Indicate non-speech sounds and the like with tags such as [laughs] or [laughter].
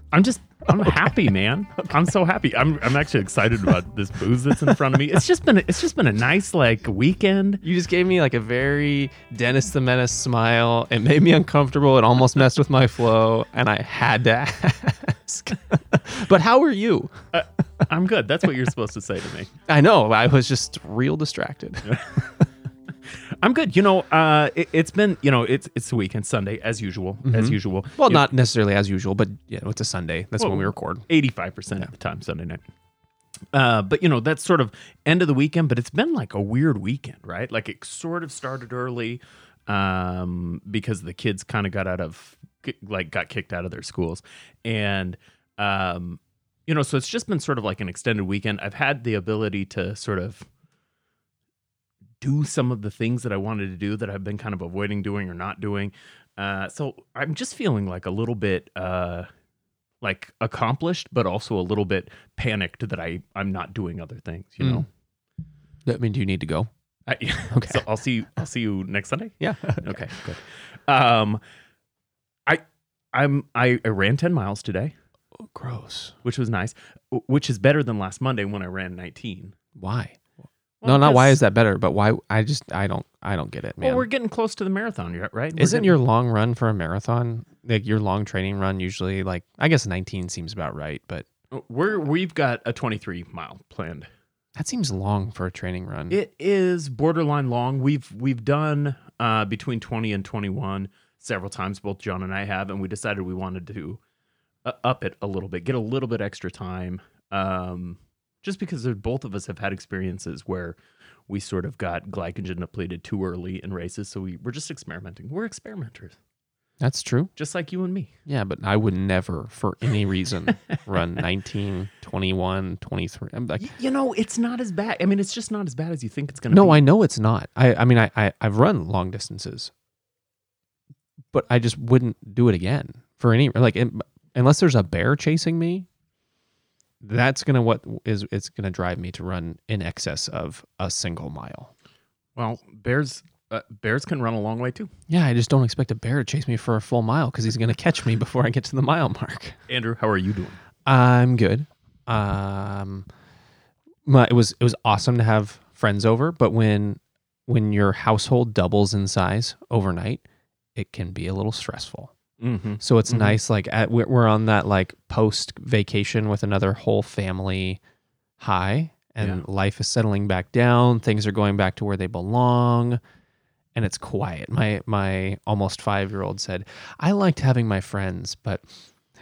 I'm just I'm happy, man. [laughs] I'm so happy. I'm I'm actually excited about this booze that's in front of me. It's just been a, it's just been a nice like weekend. you just gave me like a very Dennis the Menace smile. It made me uncomfortable. It almost messed with my flow, and I had to ask. [laughs] but how are you? Uh, I'm good. That's what you're supposed to say to me. I know. I was just real distracted. [laughs] I'm good. You know, uh, it, has been you know it's it's the weekend Sunday as usual as usual. Well, You- not necessarily as usual, but yeah, it's a Sunday. That's when we record. 85% of the time Sunday night. Uh, but you know, that's sort of end of the weekend, but it's been like a weird weekend, right? Like it sort of started early um, because the kids kind of got out of like got kicked out of their schools. And um, you know, so it's just been sort of like an extended weekend. I've had the ability to sort of do some of the things that I wanted to do that I've been kind of avoiding doing or not doing. Uh, so I'm just feeling like a little bit uh, like accomplished, but also a little bit panicked that I I'm not doing other things. You Mm. know. That mean, do you need to go? I, [laughs] [laughs] Okay. So I'll see you. I'll see you next Sunday. [laughs] Yeah. Okay. Good. Um, I I'm I, I ran ten miles today, Gross. which was nice, which is better than last Monday when I ran nineteen. Why? Well, no, not why is that better, but why? I just I don't I don't get it, man. Well, we're getting close to the marathon, right? We're Isn't getting- your long run for a marathon like your long training run usually like I guess 19 seems about right, but we're we've got a twenty three mile planned. that seems long for a training run. It is borderline long. We've we've done uh, between twenty and twenty one several times. Both John and I have, and we decided we wanted to uh, up it a little bit, get a little bit extra time, um, just because both of us have had experiences where we sort of got glycogen depleted too early in races. So we we're just experimenting. We're experimenters, That's true. just like you and me. Yeah, but I would never for any reason run [laughs] 19, 21, 23. I'm like You know, it's not as bad. I mean, it's just not as bad as you think it's going to be. No, be. I know it's not. I I mean I, I I've run long distances. But I just wouldn't do it again for any like unless there's a bear chasing me. That's gonna what is it's gonna drive me to run in excess of a single mile. Well, bears uh, bears can run a long way too. Yeah, I just don't expect a bear to chase me for a full mile because he's gonna catch me before I get to the mile mark. [laughs] Andrew, how are you doing? I'm good. Um, my, it was it was awesome to have friends over, but when when your household doubles in size overnight, it can be a little stressful. Mm-hmm. So it's Mhm. nice, like at we're, on that like post vacation with another whole family high, and Yeah. life is settling back down. Things are going back to where they belong, and it's quiet. My my almost five year old said, "I liked having my friends, but."